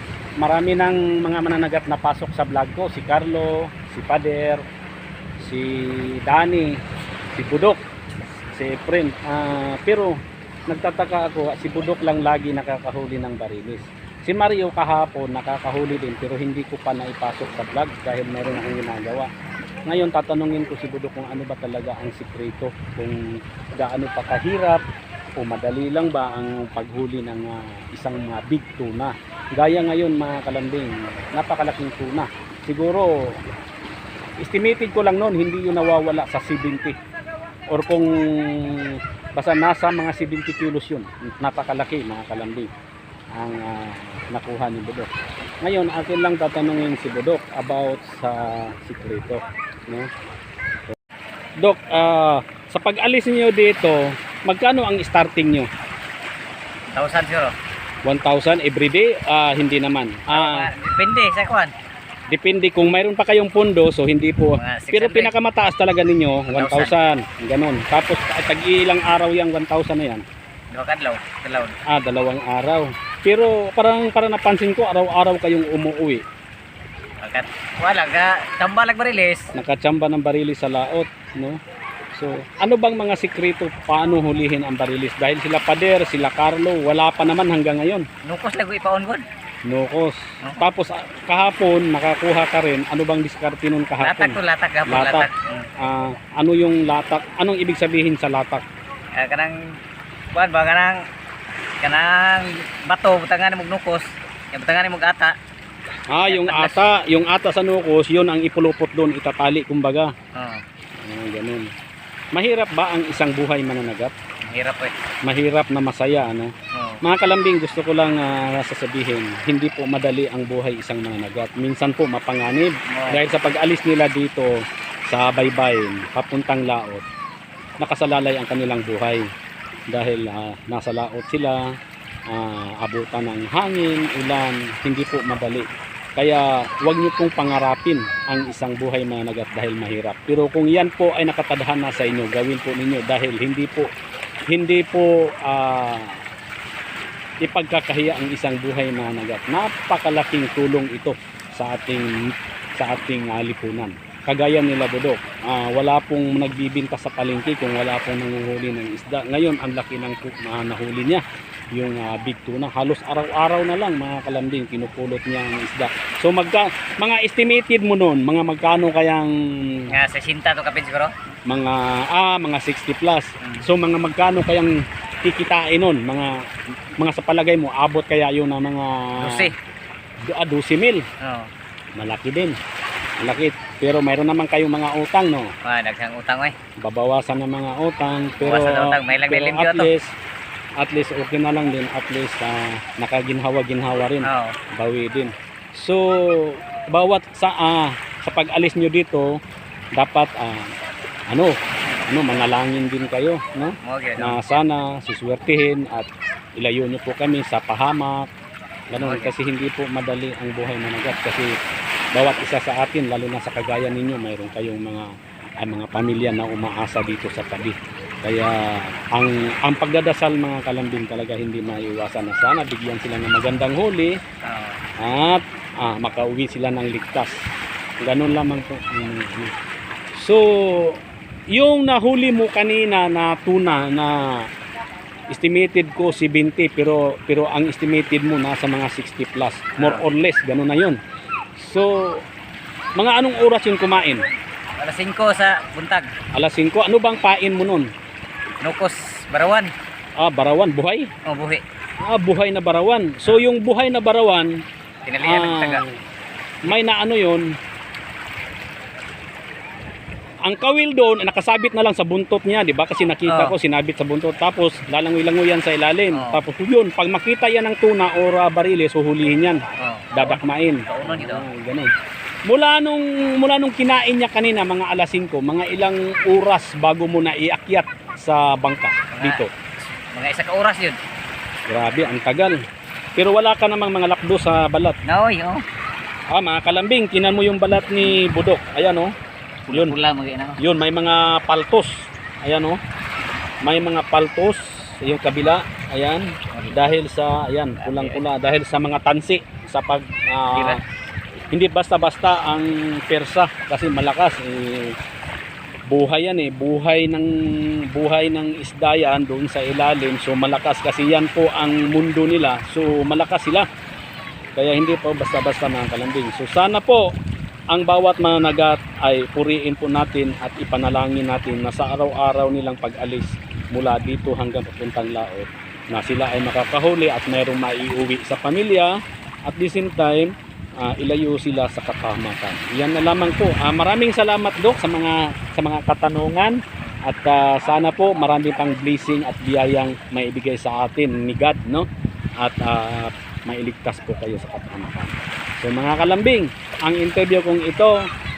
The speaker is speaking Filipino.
marami ng mga mananagat na pasok sa vlog ko. Si Carlo, si Pader, si Dani, si Budok, si Efren. Ah, pero nagtataka ako, si Budok lang lagi nakakahuli ng barilis. Si Mario kahapon nakakahuli din pero hindi ko pa naipasok sa vlog dahil meron akong ginagawa. Ngayon tatanungin ko si Budok kung ano ba talaga ang sikreto, kung gaano pa kahirap o madali lang ba ang paghuli ng ah, isang mga big tuna. Gaya ngayon mga kalambing, napakalaking tuna. Siguro estimated ko lang noon hindi yun nawawala sa 70 or kung basta nasa mga 70 kilos yun napakalaki mga kalambing ang ah, nakuha ni Budok ngayon akin lang tatanungin si Budok about sa sikreto no? Dok ah, sa pag-alis niyo dito magkano ang starting niyo 1,000 siguro. 1,000 everyday ah hindi naman ah, Depende sa kuan. depende kung mayroon pa kayong pondo so hindi po Mga 600. Pero pinakamataas talaga ninyo, 1,000. Ganon. Tapos tag ilang araw yung 1,000 na yan? Kadlaw, kadlaw. Ah, dalawang araw. Pero parang para napansin ko, araw-araw kayong umuwi. Akat wala ka tambalag barilis. Nakachamba ng barilis sa laot, no? So, ano bang mga sikreto paano hulihin ang barilis? Dahil sila Pader, sila Carlo, wala pa naman hanggang ngayon. Nukos lang ko ipaon gud. Nukos. Tapos ah, kahapon, nakakuha ka rin. Ano bang diskarte nun Latak kahapon? to latak gapon Latak. latak. Ah, ano yung latak? Anong ibig sabihin sa latak? Ah, kanang kuan ba kanang kanang bato butangan mo nukos. Yung butangan mo ata. Ah, yung ata, yung ata sa nukos, yun ang ipulupot doon, itatali kumbaga. Oh, Ah, ganun. Mahirap ba ang isang buhay mananagat? hirap eh. Mahirap na masaya, ano? Oh. Mga kalambing, gusto ko lang ah, sasabihin, hindi po madali ang buhay isang mananagat. Minsan po mapanganib. Oh. Dahil sa pag-alis nila dito sa baybayin, papuntang laot, nakasalalay ang kanilang buhay. Dahil ah, nasa laot sila, ah, abutan ng hangin, ulan, hindi po madali. Kaya huwag niyo pong pangarapin ang isang buhay mananagat dahil mahirap. Pero kung yan po ay nakatadhana sa inyo, gawin po ninyo dahil hindi po hindi po ah, ipagkakahiya ang isang buhay mananagat. Napakalaking tulong ito sa ating sa ating ah, lipunan. Kagaya nila Budok, ah, wala pong nagbibinta sa palengke kung wala pong nanguhuli ng isda. Ngayon, ang laki ng na nahuli niya, yung ah, big tuna. Halos araw-araw na lang mga kalambing, pinupulot niya ang isda. So magka, mga estimated mo noon, mga magkano kayang sa sinta to kapit siguro. mga ah mga 60 plus. Mm. So mga magkano kayang kikitain nun? Mga mga sa palagay mo abot kaya yun ng mga Lucy. Du- ah, 12 mil. Oh. Malaki din. Malaki. Pero mayroon naman kayong mga utang no. Ah, daghang utang eh. Babawasan ng mga utang pero Bawasan ng utang. May lang pero at to. least at least okay na lang din at least ah, nakaginhawa-ginhawa rin. Oh. Bawi din. So bawat sa ah, sa pag-alis nyo dito dapat ah, ano ano manalangin din kayo no gyud. na sana suswertihin at ilayo nyo po kami sa pahamak ganun Okay. kasi hindi po madali ang buhay managat kasi bawat isa sa atin lalo na sa kagaya ninyo mayroon kayong mga ay mga pamilya na umaasa dito sa tabi kaya ang ang pagdadasal mga kalambing talaga hindi maiwasan na sana bigyan sila ng magandang huli Oh. at ah, makauwi sila ng ligtas. Ganun lamang po. So, yung nahuli mo kanina na tuna na estimated ko 70 pero pero ang estimated mo nasa mga 60 plus more or less ganun na yun so mga anong oras yung kumain Alas 5 sa buntag. alas 5 ano bang pain mo nun Nukos Barawan. ah barawan buhay Oh, buhi. ah buhay na barawan so yung buhay na barawan Tinalian ng taga. Ah, may na ano yon ang kawil doon nakasabit na lang sa buntot niya di ba kasi nakita Oh. ko sinabit sa buntot tapos lalangoy-langoy yan sa ilalim Oh. tapos yun pag makita yan ng tuna or uh, bariles huhulihin yan Oh. dadakmain. Ah, ganun mula nung mula nung kinain niya kanina mga alas 5 mga ilang oras bago mo na iakyat sa bangka dito Mga isa ka oras yun. grabe ang tagal pero wala ka namang mga lakdo sa balat Naoy, oh. Ah, mga kalambing, tinan mo yung balat ni Budok. Ayan oh. Yun. Pula mo na. Yun, may mga paltos. Ayan oh. May mga paltos yung kabila. Ayan. Dahil sa ayan, kulang-kula dahil sa mga tansi sa pag Tira. hindi basta-basta ang persa kasi malakas eh, buhay yan eh, buhay ng buhay ng isda yan doon sa ilalim. So malakas kasi yan po ang mundo nila. So malakas sila. Kaya hindi po basta-basta mga kalambing. So sana po ang bawat managat ay puriin po natin at ipanalangin natin na sa araw-araw nilang pag-alis mula dito hanggang papuntang laot na sila ay makakahuli at mayroong maiuwi sa pamilya at the same time ah, ilayo sila sa kapahamakan. Yan na lamang po. Ah, maraming salamat Dok sa mga sa mga katanungan at ah, sana po marami pang blessing at biyayang maibigay sa atin ni God no at ah, mailigtas po kayo sa kapahamakan. So mga kalambing, ang interview kong ito